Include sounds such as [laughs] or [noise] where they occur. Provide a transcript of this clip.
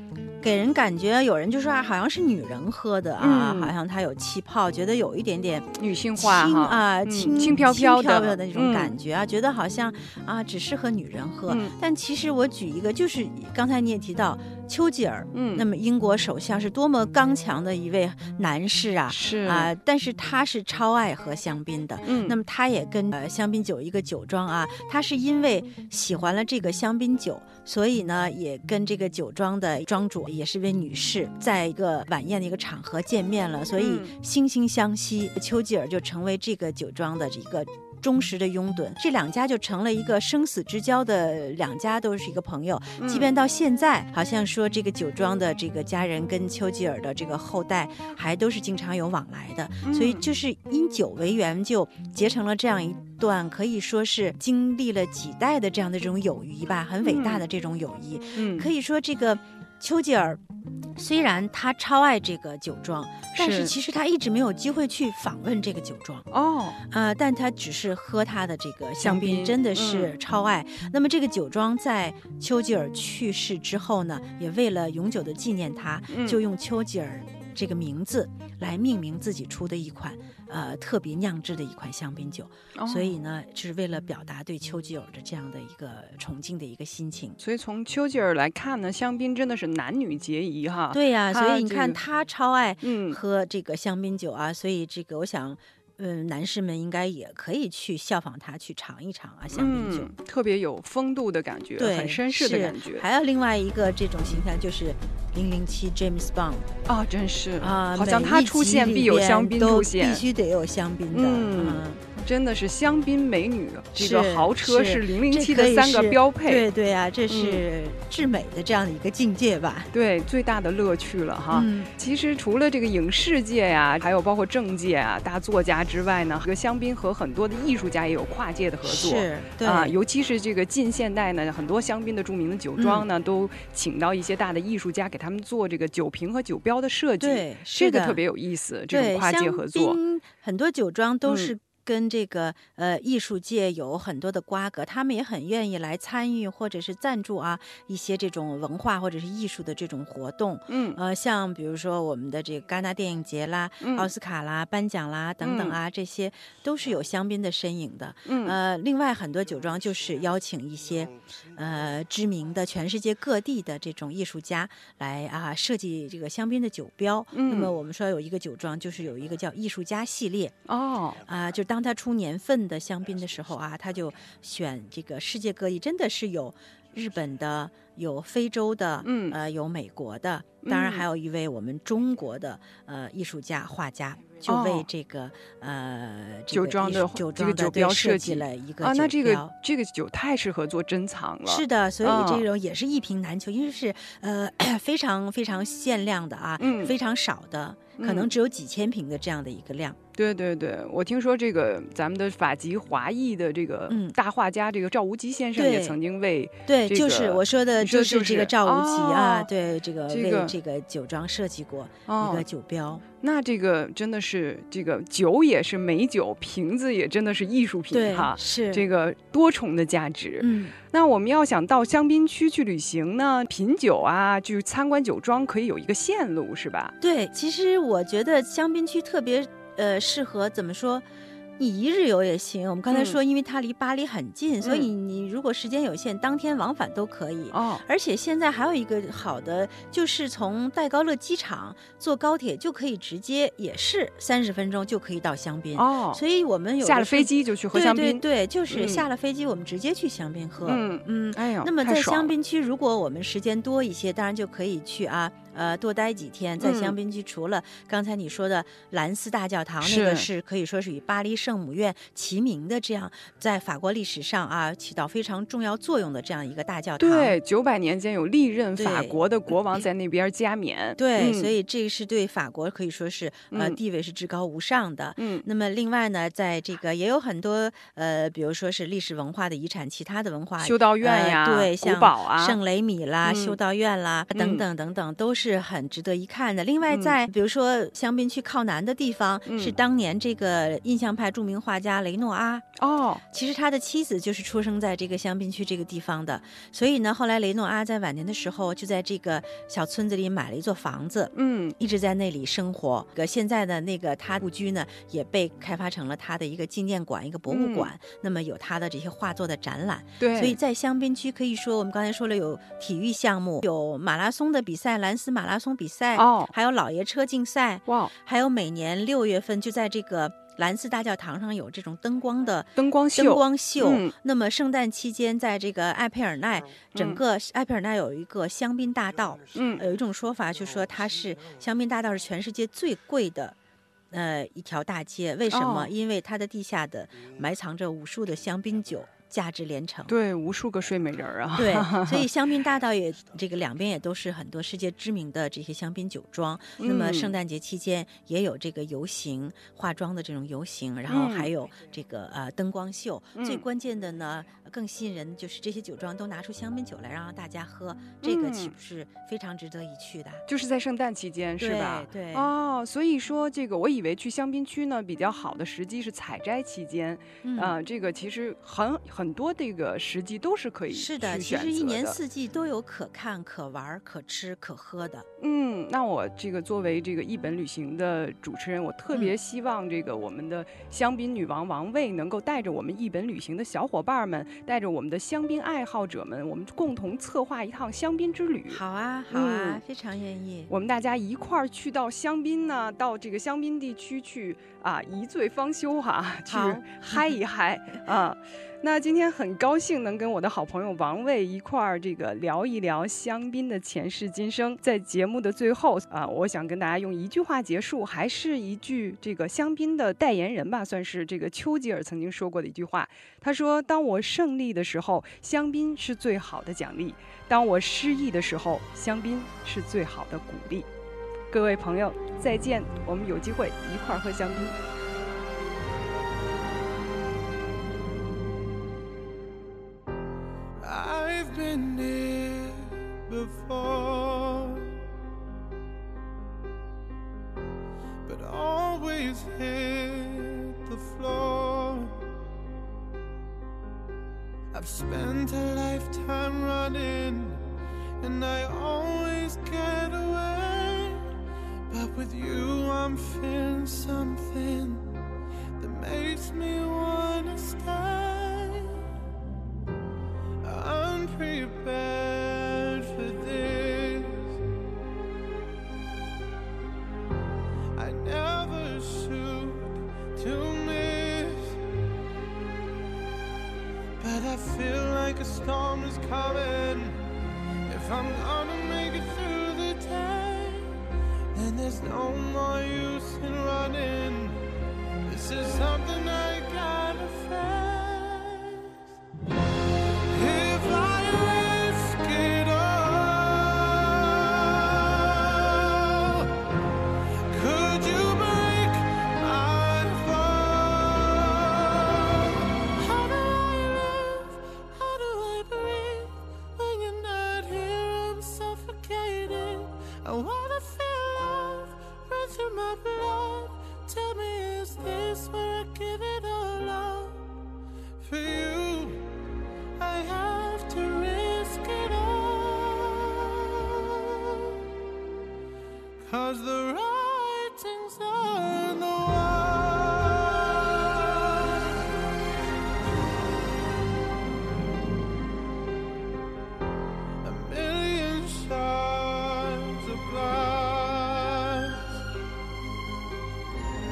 给人感觉有人就说啊，好像是女人喝的啊，嗯好像它有气泡，觉得有一点点女性轻化哈啊，嗯轻轻飘飘飘的的那种嗯感觉啊，觉得好像啊只适合女人喝。嗯但其实我举一个，就是刚才你也提到丘吉尔，嗯，那么英国首相是多么刚强的一位男士啊是啊、，但是他是超爱喝香槟的。嗯，那么他也跟呃香槟酒一个酒庄啊，他是因为喜欢了这个香槟酒，所以呢也跟这个酒庄的庄主也是位女士，在一个晚宴的一个场合见面了，所以嗯惺惺相惜，丘吉尔就成为这个酒庄的一个。忠实的拥趸，这两家就成了一个生死之交的两家，都是一个朋友。嗯即便到现在，好像说这个酒庄的这个家人跟丘吉尔的这个后代还都是经常有往来的，所以嗯就是因酒为缘，就结成了这样一段可以说是经历了几代的这样的这种友谊吧，很伟大的这种友谊。嗯可以说这个丘吉尔。虽然他超爱这个酒庄，但是是其实他一直没有机会去访问这个酒庄。哦，呃，但他只是喝他的这个香香槟，槟嗯真的是超爱。那么这个酒庄在丘吉尔去世之后呢，也为了永久的纪念他，嗯就用丘吉尔这个名字来命名自己出的一款呃特别酿制的一款香槟酒，哦所以呢，是为了表达对丘吉尔的这样的一个崇敬的一个心情。所以从丘吉尔来看呢，香槟真的是男女皆宜哈。，对呀、他所以你啊这看个他超爱嗯，喝这个香槟酒啊，所以这个我想，嗯，男士们应该也可以去效仿他去尝一尝啊，香槟酒。嗯，特别有风度的感觉，对，很绅士的是感觉还有另外一个这种形象就是零零七 James Bond 啊，真是啊，好像每他一出集现里必有边香槟都出现必，须得有香槟的。啊嗯真的是香槟美女，这个是豪车是是零零这七可的以三个是标配，嗯对对啊，这是至美的这样的一个境界吧。对最大的乐趣了哈。嗯，其实除了这个影视界呀、还有包括政界啊、大作家之外呢，这个香槟和很多的艺术家也有跨界的合作。是，对啊，尤其是这个近现代呢，很多香槟的著名的酒庄嗯呢，都请到一些大的艺术家给他们做这个酒瓶和酒标的设计，对，这是个的，特别有意思，这对，种跨界香合作。槟很多酒庄都嗯是跟这个、呃艺术界有很多的瓜葛，他们也很愿意来参与或者是赞助啊一些这种文化或者是艺术的这种活动。嗯呃，像比如说我们的这个戛纳电影节啦、奥嗯斯卡啦、颁奖啦等等啊，这些都是有香槟的身影的。嗯，呃，另外很多酒庄就是邀请一些呃知名的全世界各地的这种艺术家来啊设计这个香槟的酒标。那么嗯我们说有一个酒庄就是有一个叫艺术家系列哦，啊，就当他出年份的香槟的时候啊，他就选这个世界各地，真的是有日本的，有非洲的，嗯呃，有美国的，当然还有一位我们中国的呃艺术家画家。就为哦这个、呃这酒个艺庄的术酒这庄个的酒对标设设计了一个啊，那酒这个标这个酒太适合做珍藏了。是的，所以嗯这种也是一瓶难求，因为是呃 [coughs] 非常非常限量的啊，嗯非常少的，可嗯能只有几千瓶的这样的一个量。对对对，我听说这个咱们的法籍华裔的这个嗯大画家，这个赵无极先生对也曾经为对，这就是个我说的，你说就就是这个赵无极啊，哦对，这个这为个这个酒庄设计过一哦个，酒标，那这个真的是这个酒也是美酒，瓶子也真的是艺术品对哈，。是这个多重的价值。嗯，那我们要想到香槟区去旅行呢，品酒啊，去参观酒庄可以有一个线路是吧？对，其实我觉得香槟区特别呃适合怎么说？你一日游也行。我们刚才嗯说，因为它离巴黎很近，所嗯以你如果时间有限，当天往返都可以。哦，而且现在还有一个好的，就是从戴高乐机场坐高铁就可以直接，也是三十分钟就可以到香槟。哦，所以我们有的下了时候飞机就去喝对香对槟，对，就是嗯下了飞机我们直接去香槟喝。嗯嗯哎呦，那么太在爽香了槟区，如果我们时间多一些，当然就可以去啊，呃，多待几天。在嗯香槟区，除了刚才你说的兰斯大教堂，那是个是可以说是与巴黎圣母院齐名的，这样在法国历史上啊起到非常重要作用的这样一个大教堂。对，九百年间有历任法对嗯国的国王在那边加冕。对，嗯所以这是对法国可以说是呃嗯地位是至高无上的。嗯那么另外呢，在这个也有很多呃，比如说是历史文化的遗产，其他的文化修道院呃呀、对，古像堡啊，圣雷米啦、嗯修道院啦嗯等等等等，都是很值得一看的。另外嗯在，比如说香槟区靠南的地方，嗯是当年这个印象派著名画家雷诺阿，哦，其实他的妻子就是出生在这个香槟区这个地方的。所以呢，后来雷诺阿在晚年的时候，就在这个小村子里买了一座房子，嗯，一直在那里生活。呃，现在的那个他故居呢，也被开发成了他的一个纪念馆、一个博物馆。那么有他的这些画作的展览。嗯对，所以在香槟区可以说，我们刚才说了有体育项目，有马拉松的比赛，兰斯马拉松比赛，哦还有老爷车竞赛，哇，还有每年六月份就在这个兰斯大教堂上有这种灯光的灯光秀，灯光秀。嗯那么圣诞期间，在这个埃佩尔奈，整个埃佩尔奈有一个香槟大道，嗯，呃有一种说法就说它哦是香槟大道是全世界最贵的。呃，一条大街，为什么？哦因为它的地下的埋藏着无数的香槟酒，价值连城。对，无数个睡美人儿啊， [laughs] 对，所以香槟大道也这个两边也都是很多世界知名的这些香槟酒庄。那么嗯圣诞节期间也有这个游行化妆的这种游行，然后还有这个呃灯光秀。最嗯关键的呢，更吸引人的就是这些酒庄都拿出香槟酒来让大家喝，这个岂嗯不是非常值得一去的？啊就是在圣诞期间是吧？对对哦，所以说这个，我以为去香槟区呢比较好的时机是采摘期间，嗯呃，这个其实很很多这个时机都是可以是的，去其选实一择年的四季都有可看、可玩、可吃、可喝的。嗯，那我这个作为这个一本旅行的主持人，我特别希望这个我们的香槟女王王卫能够带着我们一本旅行的小伙伴们，带着我们的香槟爱好者们，我们共同策划一趟香槟之旅。好啊，好啊，嗯非常愿意。我们大家一块儿去到香槟呢、到这个香槟地区去啊，一醉方休哈、 [laughs] 去好嗨一嗨啊。那今天很高兴能跟我的好朋友王卫一块儿这个聊一聊香槟的前世今生。在节目的最后啊，我想跟大家用一句话结束，还是一句这个香槟的代言人吧，算是这个丘吉尔曾经说过的一句话。他说：“当我胜利的时候，香槟是最好的奖励；当我失意的时候，香槟是最好的鼓励。”各位朋友，再见！我们有机会一块儿喝香槟。 I've been here before, but always hit the floor. I've spent a lifetime running, and I always get away. But with you, I'm feeling something that makes me wanna stay unprepared for this. I never shoot to miss, but I feel like a storm is coming. If I'm gonna make it through the day, then there's no more use in running. This is something I gotta face. If I risk it all, could you break my fall? How do I live? How do I breathe when you're not here? I'm suffocating. I wanna feel love run through my blood. Tell me, is this where I give it all up for you? I have to risk it all. Cause the writing's on the wall. A million shards of glass